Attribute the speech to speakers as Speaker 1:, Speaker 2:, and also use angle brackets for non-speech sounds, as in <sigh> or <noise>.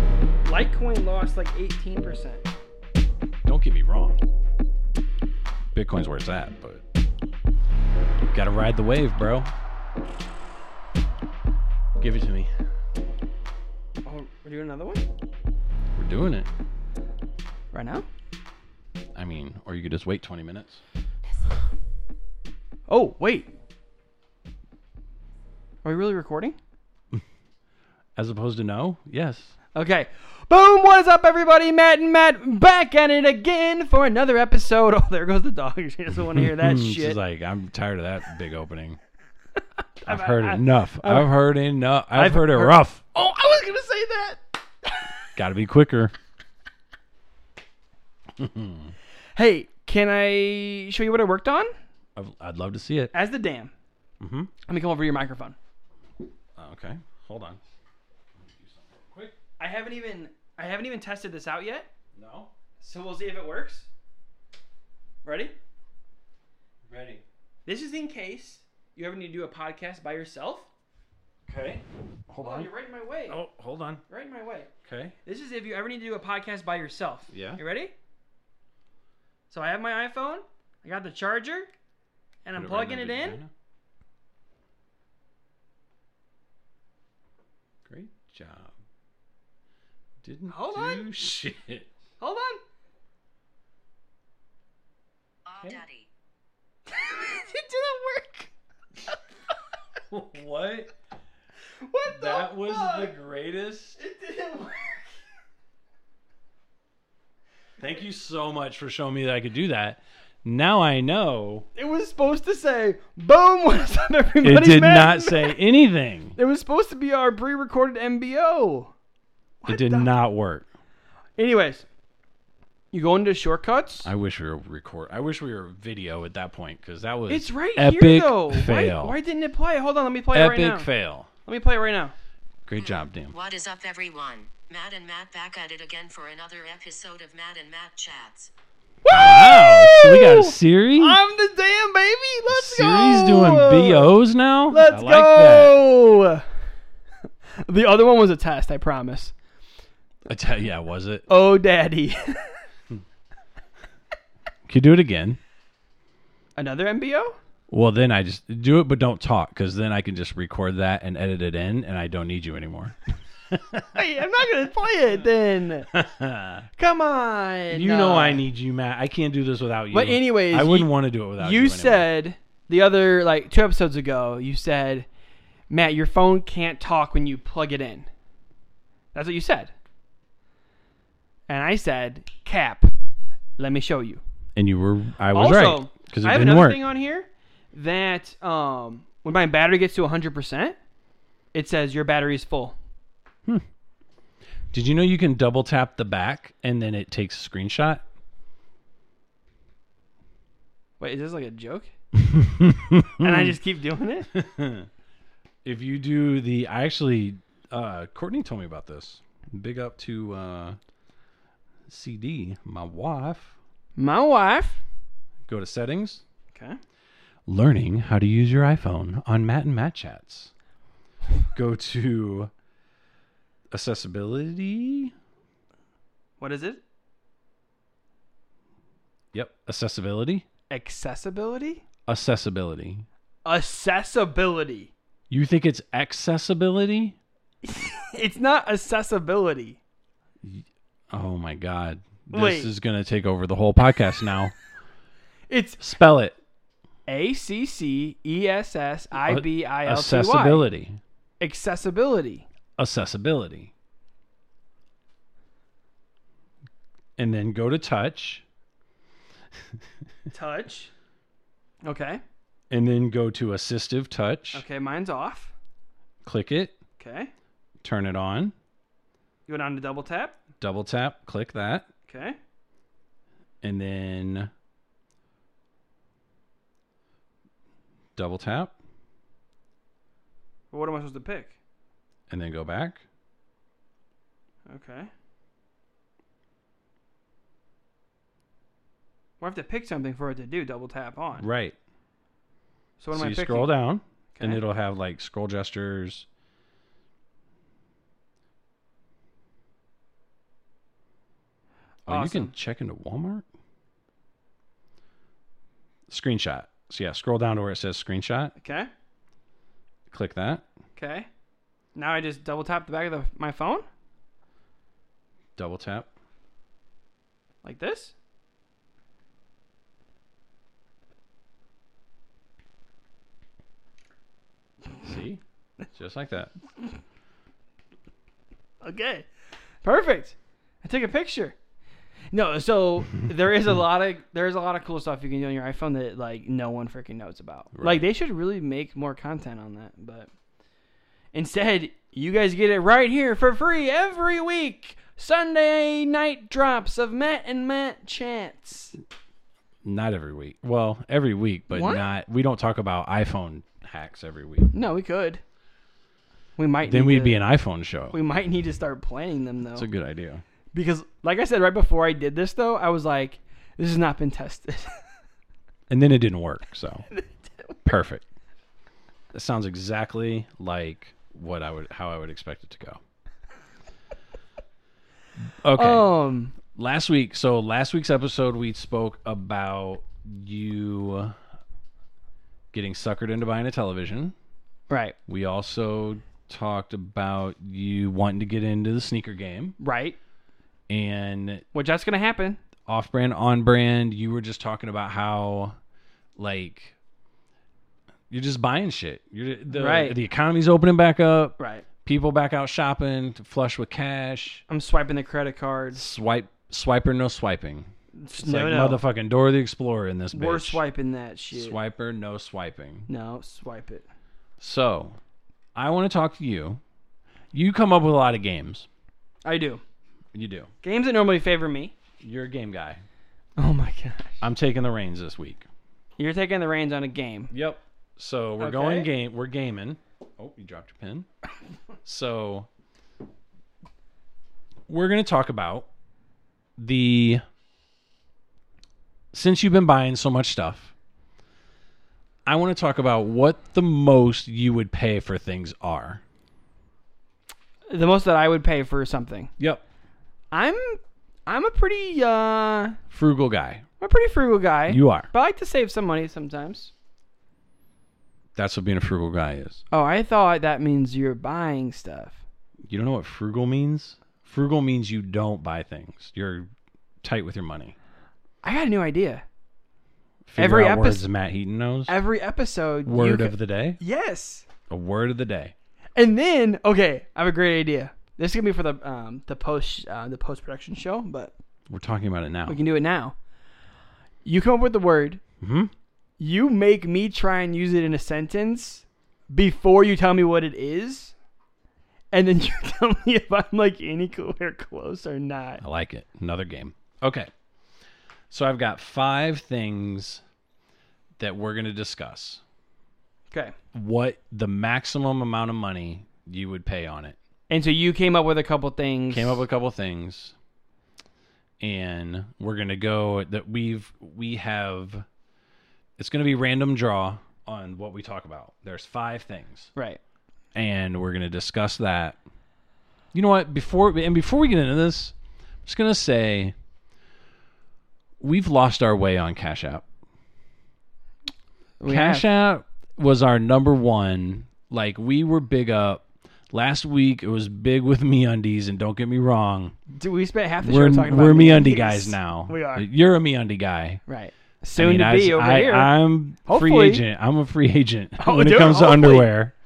Speaker 1: Litecoin lost like 18%.
Speaker 2: Don't get me wrong. Bitcoin's where it's at, but you gotta ride the wave, bro. Give it to me.
Speaker 1: Oh, we're doing another one?
Speaker 2: We're doing it.
Speaker 1: Right now?
Speaker 2: I mean, or you could just wait 20 minutes.
Speaker 1: Oh, wait. Are we really recording?
Speaker 2: As opposed to no? Yes.
Speaker 1: Okay. Boom! What is up, everybody? Matt and Matt back at it again for another episode. <laughs> Oh, there goes the dog. She doesn't want to hear
Speaker 2: <laughs>
Speaker 1: that
Speaker 2: She's
Speaker 1: shit.
Speaker 2: Hmm, like, I'm tired of that big
Speaker 1: <laughs>
Speaker 2: opening. I've
Speaker 1: I've-
Speaker 2: heard
Speaker 1: I-
Speaker 2: enough. I've, heard enough. I've,
Speaker 1: I've
Speaker 2: heard it
Speaker 1: heard-
Speaker 2: rough.
Speaker 1: oh, I was gonna say that. <laughs>
Speaker 2: Gotta be quicker.
Speaker 1: Hey, can I show you what I worked on?
Speaker 2: I've, I'd love to see it.
Speaker 1: As the dam.
Speaker 2: Mm-hmm.
Speaker 1: Let me come over to your microphone.
Speaker 2: Okay. Hold on. Quick.
Speaker 1: I haven't even I haven't even tested this out yet,
Speaker 2: No.
Speaker 1: so we'll see if it works. Ready?
Speaker 2: Ready.
Speaker 1: This is in case you ever need to do a podcast by yourself.
Speaker 2: Okay. Hold
Speaker 1: Oh, you're right in my way.
Speaker 2: Oh, hold on.
Speaker 1: Right in my way.
Speaker 2: Okay.
Speaker 1: This is if you ever need to do a podcast by yourself.
Speaker 2: Yeah.
Speaker 1: You ready? So I have my iPhone. I got the charger, and I'm plugging it in.
Speaker 2: Great job. Didn't
Speaker 1: Hold
Speaker 2: do
Speaker 1: on.
Speaker 2: shit. <laughs>
Speaker 1: Hold on.
Speaker 3: Aw,
Speaker 2: Okay.
Speaker 1: <laughs>
Speaker 3: daddy.
Speaker 1: it didn't work.
Speaker 2: what?
Speaker 1: <laughs> what the?
Speaker 2: That was the
Speaker 1: fuck?
Speaker 2: greatest.
Speaker 1: It didn't work.
Speaker 2: Thank you so much for showing me that I could do that. Now I know
Speaker 1: It was supposed to say, "Boom! What's up, everybody?"
Speaker 2: it did
Speaker 1: Matt
Speaker 2: not
Speaker 1: and <laughs>
Speaker 2: say anything.
Speaker 1: It was supposed to be our pre-recorded MBO.
Speaker 2: It did not work.
Speaker 1: Anyways, you go into shortcuts.
Speaker 2: I wish we were record. I wish we were video at that point because that was
Speaker 1: it's right here
Speaker 2: epic
Speaker 1: though. Why-
Speaker 2: fail.
Speaker 1: Why, didn't it play? Hold on, let me play
Speaker 2: epic
Speaker 1: it right now.
Speaker 2: fail.
Speaker 1: Let me play it right now.
Speaker 2: Great job, Dan.
Speaker 3: What is up, everyone? Matt and Matt back at it again for another episode of Matt and Matt Chats.
Speaker 2: Wow! So we got a
Speaker 1: Woo!
Speaker 2: Siri.
Speaker 1: I'm the damn baby. Let's
Speaker 2: Siri's
Speaker 1: go.
Speaker 2: doing BOs now.
Speaker 1: Let's
Speaker 2: I like That.
Speaker 1: go. <laughs> the other one was a test. I promise.
Speaker 2: I tell yeah, was it?
Speaker 1: Oh, daddy. <laughs>
Speaker 2: Could you do it again?
Speaker 1: Another MBO.
Speaker 2: Well, then I just do it, but don't talk, because then I can just record that and edit it in, and I don't need you <laughs> anymore.
Speaker 1: Hey, I'm not gonna play it then. Come on.
Speaker 2: You know I need you, Matt. I can't do this without you.
Speaker 1: But anyways,
Speaker 2: I wouldn't
Speaker 1: you-
Speaker 2: want to do it without you.
Speaker 1: you
Speaker 2: anyway.
Speaker 1: said the other like two episodes ago you said matt your phone can't talk when you plug it in that's what you said and i said cap let me show you
Speaker 2: and you were. I was
Speaker 1: also
Speaker 2: right because it
Speaker 1: i have
Speaker 2: didn't
Speaker 1: another
Speaker 2: work.
Speaker 1: thing on here that um, when my battery gets to 100% it says your battery's full
Speaker 2: Did you know you can double tap the back and then it takes a screenshot?
Speaker 1: wait is this like
Speaker 2: <laughs>
Speaker 1: a joke and i just keep doing it
Speaker 2: If you do the, I actually, uh, Courtney told me about this. Big up to uh, CD, my wife.
Speaker 1: my wife
Speaker 2: Go to settings,
Speaker 1: okay
Speaker 2: learning how to use your iPhone on Matt and Matt chats. Go to accessibility.
Speaker 1: what is it
Speaker 2: Yep, accessibility.
Speaker 1: accessibility
Speaker 2: Accessibility.
Speaker 1: accessibility
Speaker 2: You think it's accessibility?
Speaker 1: It's not accessibility.
Speaker 2: Oh my god. This
Speaker 1: Wait.
Speaker 2: is going to take over the whole podcast now.
Speaker 1: It's
Speaker 2: Spell it.
Speaker 1: A C C E S S I B I L T Y.
Speaker 2: Accessibility.
Speaker 1: Accessibility.
Speaker 2: Accessibility. And then go to touch
Speaker 1: Touch. Okay.
Speaker 2: and then go to assistive touch.
Speaker 1: Okay. Mine's off.
Speaker 2: Click it,
Speaker 1: Okay.
Speaker 2: turn it on.
Speaker 1: You went on to double tap.
Speaker 2: double tap, click that,
Speaker 1: Okay.
Speaker 2: and then double tap,
Speaker 1: What am I supposed to pick?
Speaker 2: and then go back.
Speaker 1: Okay. Well, I have to pick something for it to do double tap on.
Speaker 2: Right.
Speaker 1: So what am
Speaker 2: so
Speaker 1: I
Speaker 2: you
Speaker 1: picking?
Speaker 2: scroll down, and
Speaker 1: Okay.
Speaker 2: it'll have like scroll gestures, Oh, you
Speaker 1: Awesome.
Speaker 2: can check into Walmart. Screenshot. So yeah, scroll down to where it says screenshot.
Speaker 1: Okay.
Speaker 2: Click that.
Speaker 1: Okay. Now I just double tap the back of the, my phone
Speaker 2: Double tap.
Speaker 1: like this.
Speaker 2: See, just like that.
Speaker 1: Okay. Perfect. I took a picture.
Speaker 2: <laughs>
Speaker 1: No, so there is a lot of there is a lot of cool stuff you can do on your iPhone that like no one freaking knows about. Like
Speaker 2: Right.
Speaker 1: they should really make more content on that, but instead you guys get it right here for free every week. Sunday night drops of Matt and Matt chats.
Speaker 2: Not every week. Well, every week, but
Speaker 1: What?
Speaker 2: not. We don't talk about iPhone hacks every week.
Speaker 1: No, we could. We might
Speaker 2: Then
Speaker 1: need
Speaker 2: we'd
Speaker 1: to-
Speaker 2: be an iPhone show.
Speaker 1: we might need to start planning them though.
Speaker 2: That's a good idea.
Speaker 1: because like I said right before I did this though, I was like this has not been tested. <laughs>
Speaker 2: And then <laughs> it didn't work. So perfect. That sounds exactly like what I would how I would expect it to <laughs> go. Okay.
Speaker 1: Um
Speaker 2: Last week, so last week's episode we spoke about you getting suckered into buying a television.
Speaker 1: Right.
Speaker 2: We also talked about you wanting to get into the sneaker game
Speaker 1: Right.
Speaker 2: and
Speaker 1: Which that's gonna happen.
Speaker 2: off brand, on brand. You were just talking about how, like, you're just buying shit. You're the
Speaker 1: Right.
Speaker 2: the economy's opening back up.
Speaker 1: Right.
Speaker 2: People back out shopping, flush with cash.
Speaker 1: I'm swiping the credit cards.
Speaker 2: Swipe, swiper, no swiping.
Speaker 1: It's
Speaker 2: It's like motherfucking Dora the Explorer in this. Bitch.
Speaker 1: We're swiping that shit.
Speaker 2: Swiper, no swiping.
Speaker 1: No, swipe it.
Speaker 2: So, I want to talk to you. You come up with a lot of games.
Speaker 1: I do.
Speaker 2: You do.
Speaker 1: Games that normally favor me.
Speaker 2: You're a game guy.
Speaker 1: Oh my gosh.
Speaker 2: I'm taking the reins this week.
Speaker 1: You're taking the reins on a game.
Speaker 2: Yep. So we're
Speaker 1: Okay.
Speaker 2: going game. We're gaming. Oh, you dropped your pen. <laughs> so we're going to talk about the since you've been buying so much stuff. I want to talk about what the most you would pay for things are.
Speaker 1: The most that I would pay for something.
Speaker 2: Yep.
Speaker 1: I'm I'm a pretty uh I'm
Speaker 2: Frugal guy.
Speaker 1: a pretty frugal guy.
Speaker 2: You are.
Speaker 1: But I like to save some money sometimes.
Speaker 2: That's what being a frugal guy is.
Speaker 1: Oh, I thought that means you're buying stuff.
Speaker 2: You don't know what frugal means? Frugal means you don't buy things. You're tight with your money.
Speaker 1: I got a new idea.
Speaker 2: Figure
Speaker 1: Every
Speaker 2: out
Speaker 1: epis-
Speaker 2: words Matt Heaton knows.
Speaker 1: Every episode you
Speaker 2: Word
Speaker 1: ca-
Speaker 2: of the day.
Speaker 1: Yes.
Speaker 2: A word of the day.
Speaker 1: And then, okay, I have a great idea. This is gonna be for the um, the post uh, the post production show, but
Speaker 2: We're talking about it now.
Speaker 1: we can do it now. You come up with the word.
Speaker 2: hmm
Speaker 1: You make me try and use it in a sentence before you tell me what it is, and then <laughs> you tell me if I'm like anywhere close or not.
Speaker 2: I like it. Another game. Okay. So I've got five things that we're going to discuss.
Speaker 1: Okay.
Speaker 2: What the maximum amount of money you would pay on it.
Speaker 1: And so you came up with a couple things.
Speaker 2: Came up with a couple things, and we're going to go that we've we have. It's going to be random draw on what we talk about. There's five things.
Speaker 1: right.
Speaker 2: and we're gonna discuss that. You know what? Before and before we get into this, I'm just gonna say we've lost our way on Cash App.
Speaker 1: We
Speaker 2: Cash
Speaker 1: have-
Speaker 2: App was our number one. Like we were big up last week. It was big with me undies, and don't get me wrong,
Speaker 1: Do we spent half the
Speaker 2: we're
Speaker 1: show talking about
Speaker 2: we're me undie
Speaker 1: MeUndies.
Speaker 2: guys now.
Speaker 1: <laughs> We are
Speaker 2: You're a me undie guy.
Speaker 1: right.
Speaker 2: I
Speaker 1: Soon
Speaker 2: mean, I
Speaker 1: to be
Speaker 2: s-
Speaker 1: over
Speaker 2: I,
Speaker 1: here.
Speaker 2: am free
Speaker 1: Hopefully.
Speaker 2: agent. I'm a free agent
Speaker 1: Oh,
Speaker 2: when it
Speaker 1: dude,
Speaker 2: comes to
Speaker 1: hopefully.
Speaker 2: underwear.